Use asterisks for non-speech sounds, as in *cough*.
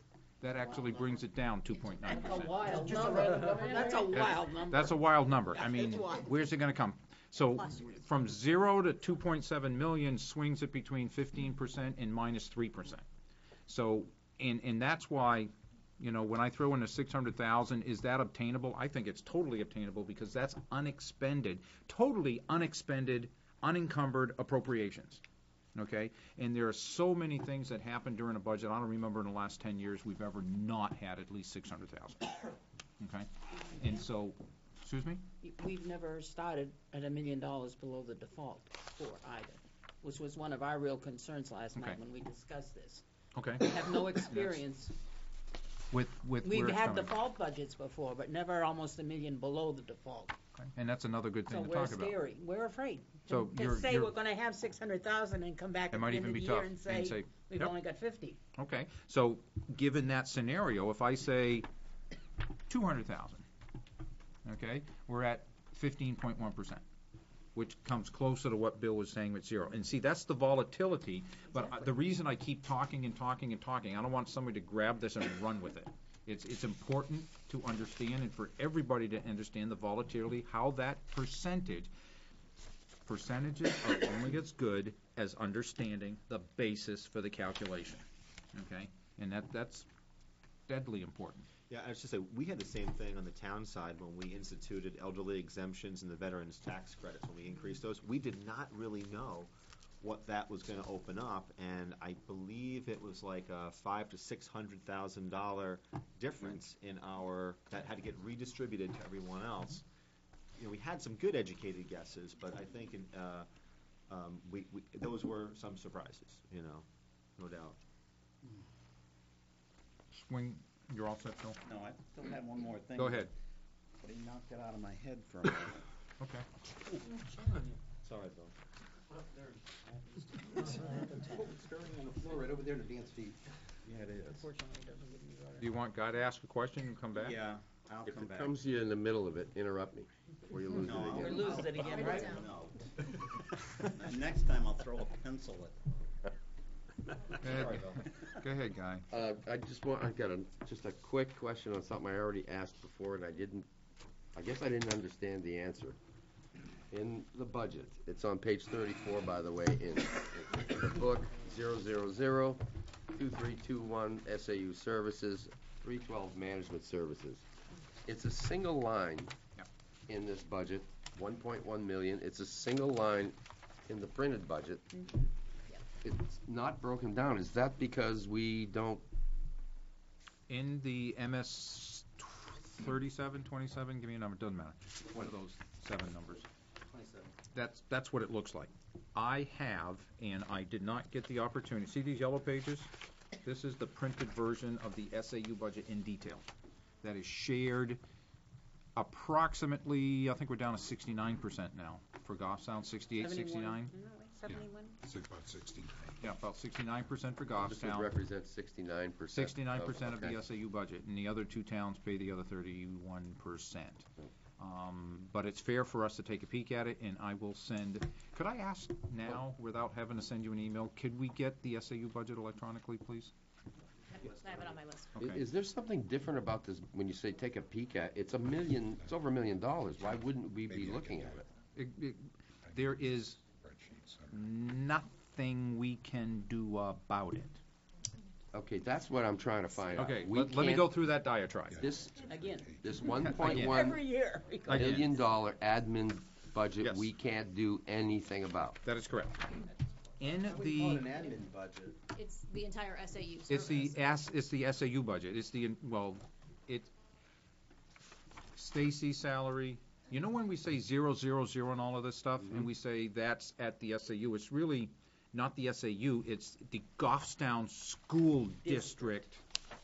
That actually brings it down two point nine That's a percent. wild number. That's a wild number. That's a wild number. I mean, is wild. where's it gonna come? So, from zero to two point seven million swings it between fifteen percent and minus three percent. So, and, and that's why, you know, when I throw in a six hundred thousand, is that obtainable? I think it's totally obtainable, because that's unexpended, totally unexpended, unencumbered appropriations. Okay? And there are so many things that happen during a budget, I don't remember in the last ten years we've ever not had at least six hundred thousand. Okay? And so, excuse me? We've never started at a million dollars below the default for either, which was one of our real concerns last Okay. night when we discussed this. Okay. We have no experience. With, with where We've it's had coming from. default budgets before, but never almost a million below the default. And that's another good So thing to we're talk about. scary. We're afraid. So To- you're- To say you're- we're gonna have six hundred thousand and come back It at might the end even of be year tough and say, we've yep. only got fifty. Okay, so, given that scenario, if I say two hundred thousand, okay, we're at fifteen point one percent, which comes closer to what Bill was saying with zero. And see, that's the volatility, but the reason I keep talking and talking and talking, I don't want somebody to grab this and run with it. It's, it's important to understand and for everybody to understand the volatility, how that percentage, percentages are only as good as understanding the basis for the calculation, okay? And that, that's deadly important. Yeah, I was just say, we had the same thing on the town side when we instituted elderly exemptions and the veterans tax credits, when we increased those. We did not really know what that was gonna open up, and I believe it was like a five to six hundred thousand dollar difference in our, that had to get redistributed to everyone else. You know, we had some good educated guesses, but I think, in, uh, um, we, we, those were some surprises, you know, no doubt. Swing, you're all set, Phil? No, I still have one more thing. Go ahead. But he knocked it out of my head for a minute. *laughs* Okay. Sorry, Bill. Scurrying on the floor right over there to Dan's feet. Yeah, it is. Unfortunately, it doesn't give you Do you want Guy to ask a question and come back? Yeah, I'll If come it back. comes to you in the middle of it, interrupt me, or you lose it No, I'll- again. Or loses it again, right? No. *laughs* Next time I'll throw a pencil at. Go Sorry, ahead, Bill. go ahead, Guy. Uh, I just want, I've got a, just a quick question on something I already asked before, and I didn't, I guess I didn't understand the answer. In the budget, it's on page thirty-four, by the way, in in the book, zero zero zero, two three two one, SAU Services, three twelve Management Services. It's a single line in this budget, one point one million, it's a single line in the printed budget. It's not broken down, is that because we don't In the MS thirty-seven, twenty-seven, give me a number, doesn't matter. One of those seven numbers. Twenty-seven. That's, that's what it looks like. I have, and I did not get the opportunity, see these yellow pages? This is the printed version of the SAU budget in detail. That is shared approximately, I think we're down to sixty-nine percent now. For Goffstown, sixty-eight, sixty-nine? Seventy-one? Six, about sixteen. Yeah, about sixty-nine percent for This would Goffstown. represent sixty-nine percent. Sixty-nine percent of the SAU budget, and the other two towns pay the other thirty-one percent. Um, but it's fair for us to take a peek at it, and I will send, could I ask now, without having to send you an email, could we get the SAU budget electronically, please? I have it on my list. Okay. Is there something different about this, when you say take a peek at, it's a million, it's over a million dollars, why wouldn't we be looking at it? It- it- There is nothing we can do about it. Okay, that's what I'm trying to find out. Okay, We let, let me can't- go through that diatribe. This, Again. this one point one Every year. we go- million dollar admin budget, Yes. we can't do anything about. That is correct. In I wouldn't call the, it an admin budget. It's the entire SAU service. it's the S, it's the SAU budget, it's the, well, it, Stacy's salary, you know when we say zero, zero, zero and all of this stuff, and mm-hmm. we say that's at the SAU, it's really not the SAU, it's the Goffstown School District